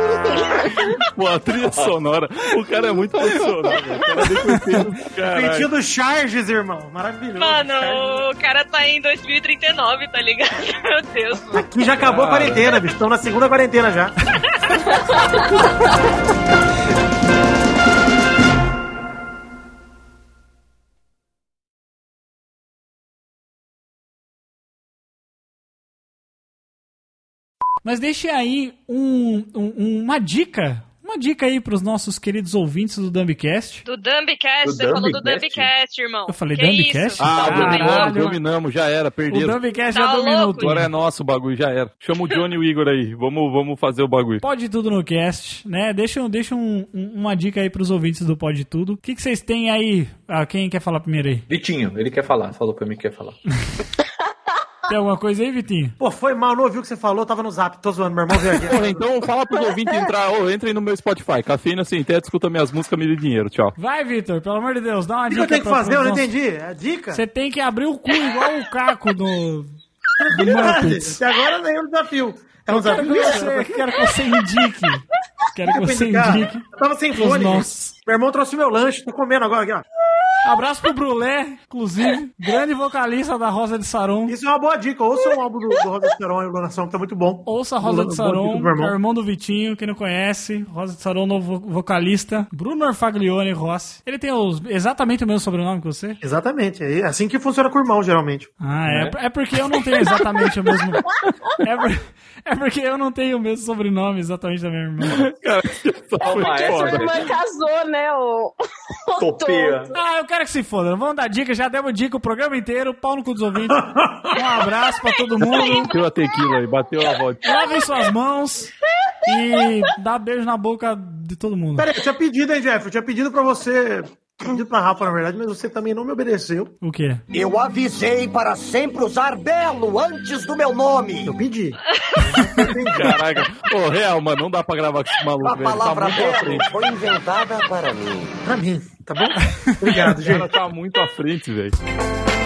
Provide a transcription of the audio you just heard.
Pô, a trilha sonora. O cara é muito profissional, velho. O cara é depois Caralho. Sentindo Charges, irmão. Maravilhoso. Mano, o cara tá em 2039, tá ligado? Meu Deus, mano. Aqui já acabou a quarentena, bicho. Estamos na segunda quarentena já. Mas deixe aí um- um- uma dica. Uma dica aí pros nossos queridos ouvintes do Dumbcast. Do Dumbcast, Do você falou do Dumbcast? Dumbcast, irmão. Eu falei que é Dumbcast? Isso? Ah, dominamos, Caralho. dominamos, já era, O perderam. Dumbcast Tá já dominou louco, tudo. Agora é nosso o bagulho, já era. Chama o Johnny e o Igor aí. Vamos, vamos fazer o bagulho. Pode Tudo no Cast, né? Deixa, um- deixa um- um- uma dica aí pros ouvintes do Pode Tudo. O que, que vocês têm aí? Ah, quem quer falar primeiro aí? Vitinho, ele quer falar. Falou pra mim que quer falar. Tem alguma coisa aí, Vitinho? Pô, foi mal, não ouviu o que você falou, tava no zap. Tô zoando, meu irmão veio aqui. Porra, então fala pros ouvintes entrar. Ô, entrem no meu Spotify. Cafeína sem teto, escuta minhas músicas, me dê dinheiro. Tchau. Vai, Vitor, pelo amor de Deus, dá uma O que dica. eu tenho que pra- fazer? Eu não nossa, entendi. É dica? Você tem que abrir o cu igual o caco do, do Muppets. Até agora nenhum desafio. É um Quero desafio. que, você, quero que você indique. Quero que Eu você indicar. indique. Eu tava sem Os fone. nossos. Meu irmão trouxe meu lanche, tô comendo agora aqui, ó. Abraço pro Brulé, inclusive, grande vocalista da Rosa de Saron. Isso é uma boa dica. Ouça um álbum do, do Rosa Saron e Lunação, que tá muito bom. Ouça a Rosa de Boa dica Saron, do meu é irmão. o irmão do Vitinho, quem não conhece. Rosa de Saron, novo vo- vocalista. Bruno Orfaglione Rossi. Ele tem os- exatamente o mesmo sobrenome que você? Exatamente. É assim que funciona com o irmão, geralmente. Ah, é, é porque eu não tenho exatamente o mesmo. É, por- é porque eu não tenho o mesmo sobrenome exatamente da minha irmã. Ó, o É Porque sua maestro. Tipo, irmã casou, né, ô? ô Topeia. tonto. Ah, eu quero que se foda. Vamos dar dica, já demos dica o programa inteiro. Pau no cu dos ouvintes. Um abraço pra todo mundo. Bateu a tequila aí, bateu a vodka. Lavem suas mãos e dá beijo na boca de todo mundo. Peraí, eu tinha pedido, hein, Jeff? Eu tinha pedido pra você. Pedido pra Rafa, na verdade, mas você também não me obedeceu. O quê? Eu avisei para sempre usar Belo antes do meu nome. Eu pedi. Caraca. Ô, real, mano, não dá pra gravar com esse maluco, A velho. Ele Tá palavra muito à Belo frente. foi inventada para mim. Pra mim, tá bom? Obrigado, O gente. cara tá muito à frente, velho.